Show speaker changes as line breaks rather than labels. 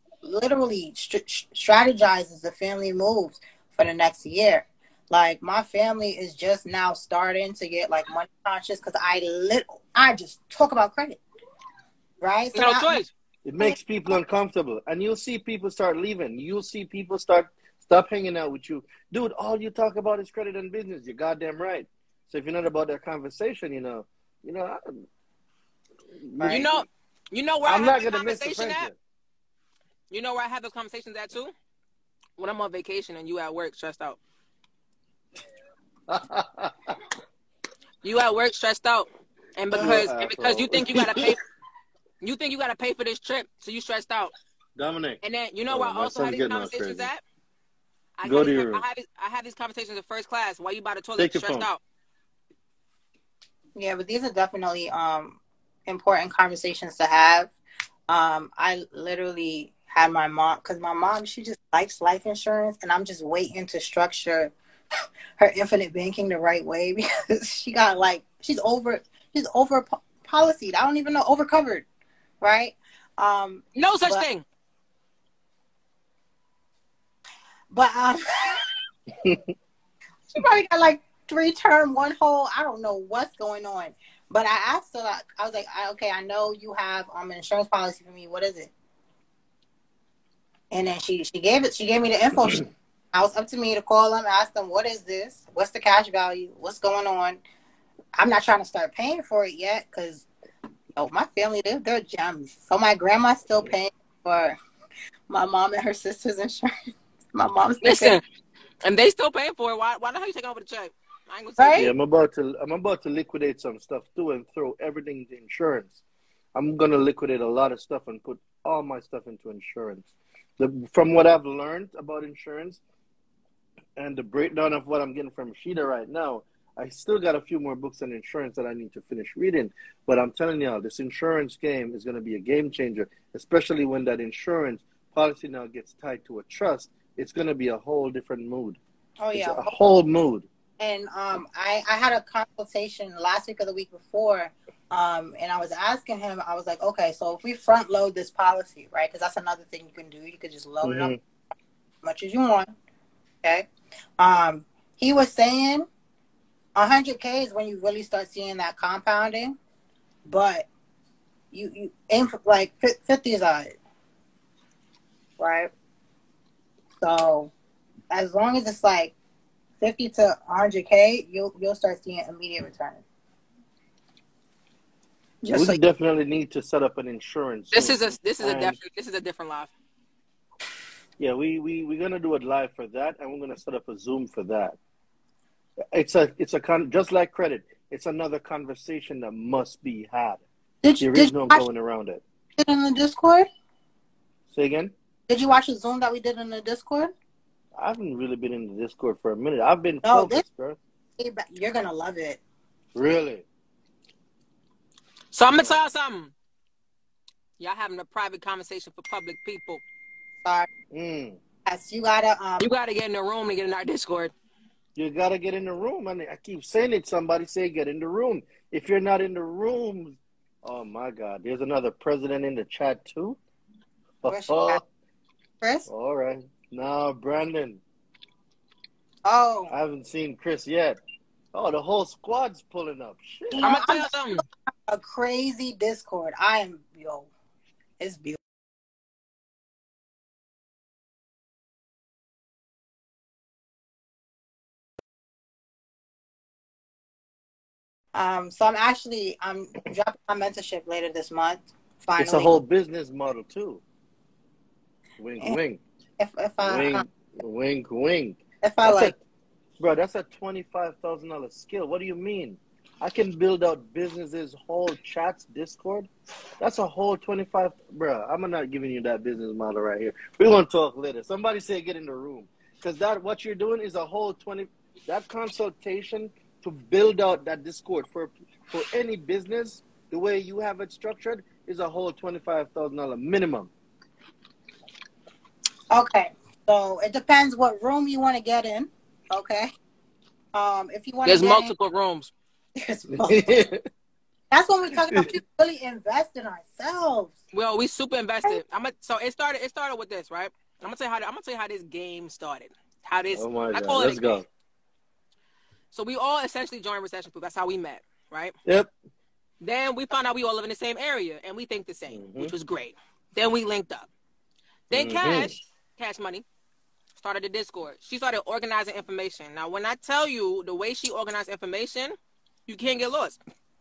literally st- strategizes the family moves for the next year. Like my family is just now starting to get like money conscious because I lit I just talk about credit, right?
no
now-
choice.
It makes people uncomfortable, and you'll see people start leaving. You'll see people start stop hanging out with you, dude. All you talk about is credit and business. You're goddamn right. So if you're not about that conversation, you know, you know, I,
Right.
You know, you know where
I'm
I
not
have the
gonna miss the
conversation at. You know where I have those conversations at too. When I'm on vacation and you at work stressed out. You at work stressed out, and because
Uh,
and because you think you gotta pay, you think you gotta pay for this trip, so you stressed out.
Dominic,
And then you know
Oh,
where I also have these conversations
crazy.
at. I
Go
have
to
these-
your room.
I have, these, I have these conversations in first class. Why you by the toilet
Take
stressed
phone.
out?
Yeah, but these are definitely um important conversations to have. Um, I literally had my mom because my mom she just likes life insurance, and I'm just waiting to structure her infinite banking the right way because she got like she's over she's over po- policy. I don't even know over covered, right? Um,
No such
But-
thing.
but um, she probably got like three term, one whole. I don't know what's going on. But I asked her, like, I was like, I, okay, I know you have um an insurance policy for me. What is it? And then she she gave it. She gave me the info. She, I was up to me to call them, ask them, what is this? What's the cash value? What's going on? I'm not trying to start paying for it yet because oh, my family they're, they're gems. So my grandma's still paying for my mom and her sister's insurance. My mom's still paying-
Listen, and they still paying for it. Why? Why the hell you taking over the check? I ain't gonna say
Right?
yeah, I'm about to I'm about to liquidate some stuff too and throw everything to insurance. I'm gonna liquidate a lot of stuff and put all my stuff into insurance. The, from what I've learned about insurance and the breakdown of what I'm getting from Shedah right now, I still got a few more books on insurance that I need to finish reading. But I'm telling y'all, this insurance game is going to be a game changer, especially when that insurance policy now gets tied to a trust. It's going to be a whole different mood.
Oh
It's
yeah.
a whole mood.
And um, I, I had a consultation last week or the week before, um, and I was asking him, I was like, okay, so if we front load this policy, right? Because that's another thing you can do. You could just load it up
Mhm.
as much as you want. Okay. Um, he was saying 100K is when you really start seeing that compounding, but you, you aim for like 50 is on it. Right. So as long as it's like 50 to 100K, you'll, you'll start seeing immediate returns. Just
we
so
definitely need to set up an insurance.
This is a this is a
And-
different this is a different live.
Yeah, we we we're gonna do it live for that, and we're gonna set up a Zoom for that. It's a it's a con just like credit. It's another conversation that must be had.
Did you,
There is
did you
no
watch
going around it.
it in the Discord?
Say again.
Did you watch the Zoom that we did in the Discord?
I haven't really been in the Discord for a minute. I've been
No,
focused, bro.
You're gonna love it.
Really?
So I'm gonna tell you something. Y'all having a private conversation for public people.
Sorry.
Mm.
Yes, you gotta um
You gotta get in the room to get in our Discord.
You gotta get in the room. I mean, I keep saying it. Somebody say get in the room. If you're not in the room, oh my God, there's another president in the chat too.
Where's? Uh-huh. Chris.
all right. Now, Brandon,
Oh,
I haven't seen Chris yet. Oh, the whole squad's pulling up. Shit.
I'm gonna tell you
a crazy Discord. I am yo. It's beautiful. Um, so I'm actually I'm dropping my mentorship later this month. Finally,
It's a whole business model too. Wink,
Eh,
wink,
if if I
wink, wink, wink.
if I
That's
like
a, bro, that's a twenty-five thousand dollar skill. What do you mean? I can build out businesses, whole chats, Discord. That's a whole twenty-five, bro. I'm not giving you that business model right here. We want to talk later. Somebody say get in the room, because that what you're doing is a whole twenty. That consultation to build out that Discord for for any business, the way you have it structured, is a whole twenty-five thousand dollar minimum.
Okay, so it depends what room you want to get in. Okay, um, if you want
There's
to
multiple rooms.
In, there's multiple. That's when we talk about people really invest in ourselves.
Well, we super invested. I'm gonna, so it started. It started with this, right? I'm gonna tell you how. I'm gonna tell you how this game started. How this.
oh my
I
god,
call it
let's
a
go.
game. So we all essentially joined recession proof. That's how we met, right?
Yep.
Then we found out we all live in the same area and we think the same,
Mhm.
which was great. Then we linked up. Then
Mhm.
Cash, Cash Money, started a Discord. She started organizing information. Now, when I tell you the way she organized information, you can't get lost.